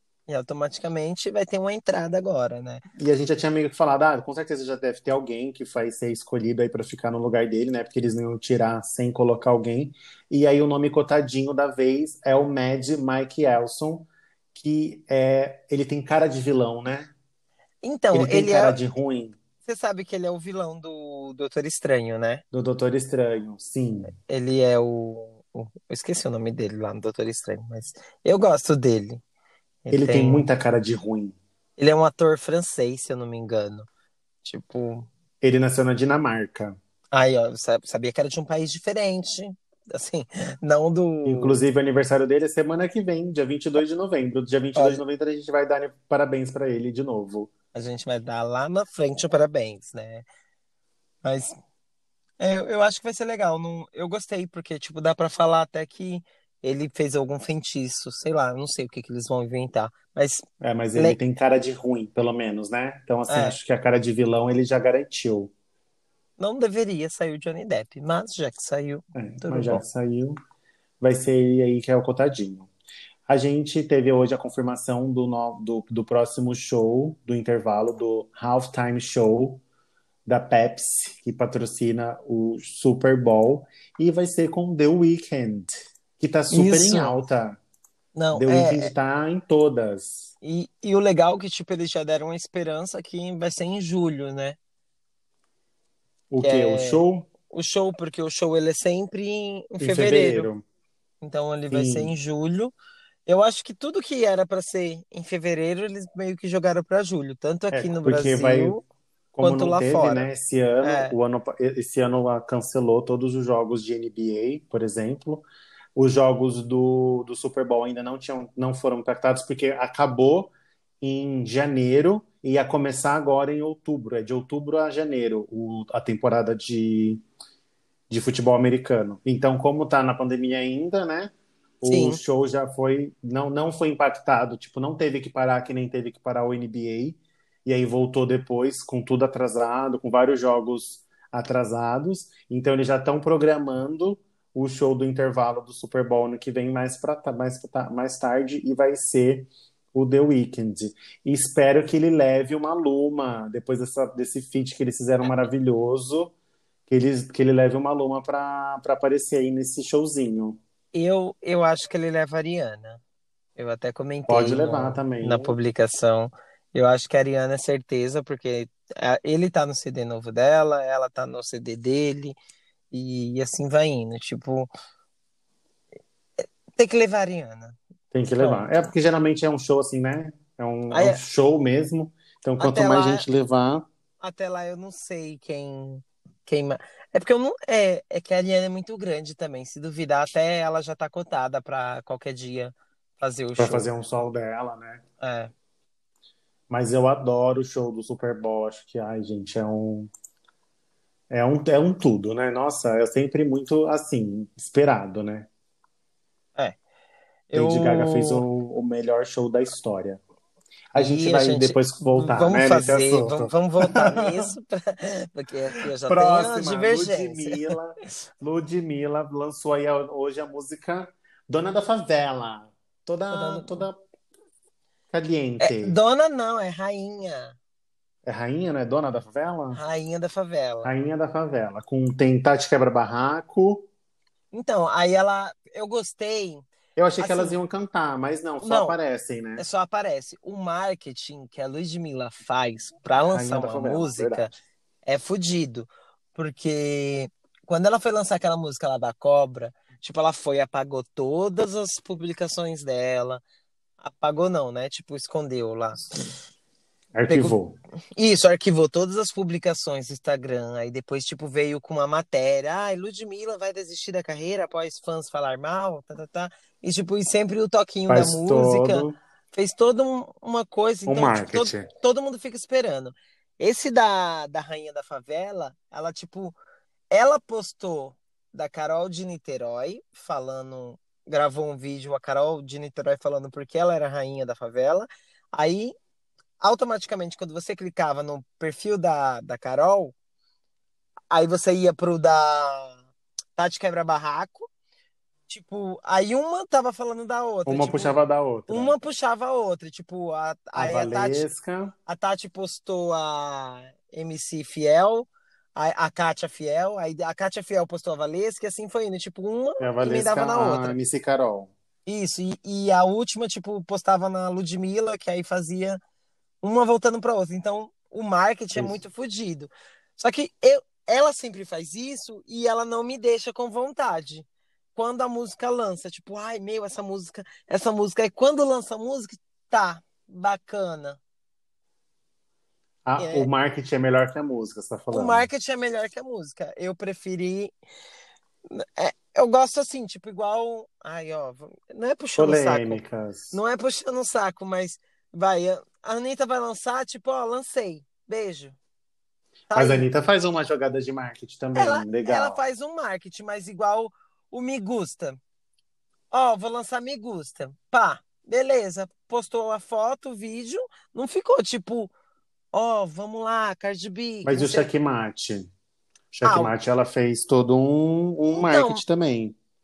E automaticamente vai ter uma entrada agora, né? E a gente já tinha meio que falado, ah, com certeza já deve ter alguém que vai ser escolhido aí pra ficar no lugar dele, né? Porque eles não iam tirar sem colocar alguém. E aí o nome cotadinho da vez é o Mad Mike Elson, que é, ele tem cara de vilão, né? Então, ele tem ele cara é. de ruim Você sabe que ele é o vilão do Doutor Estranho, né? do Doutor Estranho, sim. Ele é o. o- Eu esqueci o nome dele lá no Doutor Estranho, mas eu gosto dele. Ele, tem... muita cara de ruim. Ele é um ator francês, se eu não me engano. Tipo, Ele nasceu na Dinamarca. aí, ó, eu sa- sabia que era de um país diferente. Assim, não do. Inclusive, o aniversário dele é semana que vem, dia 22 de novembro. Dia 22 de novembro a gente vai dar parabéns pra ele de novo. A gente vai dar lá na frente o parabéns, né? Mas é, eu acho que vai ser legal. Não, eu gostei, porque, tipo, dá pra falar até que ele fez algum feitiço, sei lá, eu não sei o que que eles vão inventar. Mas É, mas ele Le- tem cara de ruim, pelo menos, né? Então, assim, É. acho que a cara de vilão ele já garantiu. não deveria sair o Johnny Depp. Mas já que saiu, É, Tudo mas já Então tá bom. que saiu, vai ser ele aí que é o cotadinho. A gente teve hoje a confirmação do, no- do, do próximo show, do intervalo, do Halftime Show da Pepsi, que patrocina o Super Bowl. E vai ser com The Weeknd, que tá super Isso. em alta. não, The é. Weeknd tá em todas. E, e o legal é que, tipo, eles já deram uma esperança que vai ser em julho, né? O Que que? é O show? O show, porque o show ele é sempre em, em Em fevereiro. fevereiro. Então ele vai Sim. ser em julho. Eu acho que tudo que era para ser em fevereiro, eles meio que jogaram para julho, tanto É, aqui no porque Brasil. vai- Como Quanto não lá teve, fora. né, esse ano, É. o ano, esse ano ah, cancelou todos os jogos de NBA, por exemplo. Os jogos do, do Super Bowl ainda não, tinham, não foram impactados, porque acabou em janeiro e ia começar agora em outubro. É de outubro a janeiro o- a temporada de, de futebol americano. Então, como tá na pandemia ainda, né? O Sim. show já foi, não, não foi impactado, tipo, não teve que parar que nem teve que parar o NBA. E aí voltou depois com tudo atrasado, com vários jogos atrasados. Então eles já estão programando o show do intervalo do Super Bowl ano que vem mais para mais, pra ta- mais tarde e vai ser o The Weeknd. E espero que ele leve uma luma depois dessa, desse feat que eles fizeram maravilhoso, que ele, que ele leve uma luma para aparecer aí nesse showzinho. Eu, eu acho que ele leva a Ariana. Eu até comentei Pode no- levar também. na publicação. Eu acho que a Ariana é certeza, porque ah, ele tá no CD novo dela, ela tá no CD dele, e, e assim vai indo. Tipo, é, tem que levar a Ariana. Tem que levar. É porque geralmente é um show assim, né? É um, Ah, é um é. show mesmo. Então, quanto Até mais lá- gente levar, Até lá eu não sei quem, quem. ma- É porque eu não. É, é que a Ariana é muito grande também. Se duvidar, até ela já tá cotada pra qualquer dia fazer o pra show. fazer um sol dela, né? É. Mas eu adoro o show do Super Bowl. Acho que, ai, gente, é um. É um, é um tudo, né? Nossa, é sempre muito assim, esperado, né? Eu... Lady Gaga fez o, o melhor show da história. A gente E a vai gente- depois voltar, vamos né? fazer, nesse assunto. vamos, vamos voltar nisso, pra- porque aqui eu já tenho Próxima, divergência. Ludmilla. Ludmilla lançou aí a- hoje a música Dona da Favela. Toda, Dona- toda caliente. É, É, dona não, é rainha. É, rainha, né? Dona da Favela? Rainha da favela. Rainha da Favela. Com tem Tati Quebra-Barraco. Então, aí ela. Eu gostei. Eu achei que Assim- elas iam cantar, mas não, só Não. aparecem, né? É Só aparece. O marketing que a Ludmilla faz pra lançar Rainha da uma Favela, música verdade. é fudido. Porque quando ela foi lançar aquela música lá da Cobra, tipo, ela foi e apagou todas as publicações dela, Apagou não, né? Tipo, escondeu lá. um Arquivou. Isso, arquivou todas as publicações do Instagram. Aí depois, tipo, veio com uma matéria. Ah, Ludmilla vai desistir da carreira após fãs falar mal, tá, tá, tá. E, tipo, e sempre o toquinho Faz da música. todo Fez toda um- uma coisa. o Então, tipo, todo, marketing. todo mundo fica esperando. Esse da, da Rainha da Favela, ela, tipo, ela postou da Carol de Niterói, falando, gravou um vídeo, a Carol de Niterói falando porque ela era a rainha da favela. Aí, automaticamente, quando você clicava no perfil da, da Carol, aí você ia pro da Tati Quebra Barraco. Tipo, aí uma tava falando da outra. Uma tipo, puxava da outra. Uma puxava a outra. Tipo, a, a aí a Tati Valesca. a Tati postou a MC Fiel, a, a Kátia Fiel, aí a Kátia Fiel postou a Valesca, e assim foi indo, tipo, uma. E a Valesca, dava na a outra. MC Carol. Isso, e, e a última, tipo, postava na Ludmilla, que aí fazia uma voltando pra outra. Então, o marketing é Isso. muito fodido. Só que eu, ela sempre faz isso e ela não me deixa com vontade. Quando a música lança, tipo, ai meu, essa música, essa música. Aí quando lança a música, tá, bacana. Ah, É. O marketing é melhor que a música, você tá falando. O marketing é melhor que a música. Eu preferi. é, eu gosto assim, tipo, igual. Ai, ó, não é puxando o saco. Polêmicas. Não é puxando o saco, mas vai. A Anitta vai lançar, tipo, ó, lancei. Beijo. Tá Mas a aí. Anitta faz uma jogada de marketing também, legal. Ela faz um marketing, mas igual o Me Gusta. Ó, vou lançar Me Gusta. Pá, beleza. Postou a foto, o vídeo. Não ficou tipo, ó, vamos lá, Cardi B. Mas e não o sei checkmate? Checkmate, ela fez todo um, um Ah, Então- marketing também.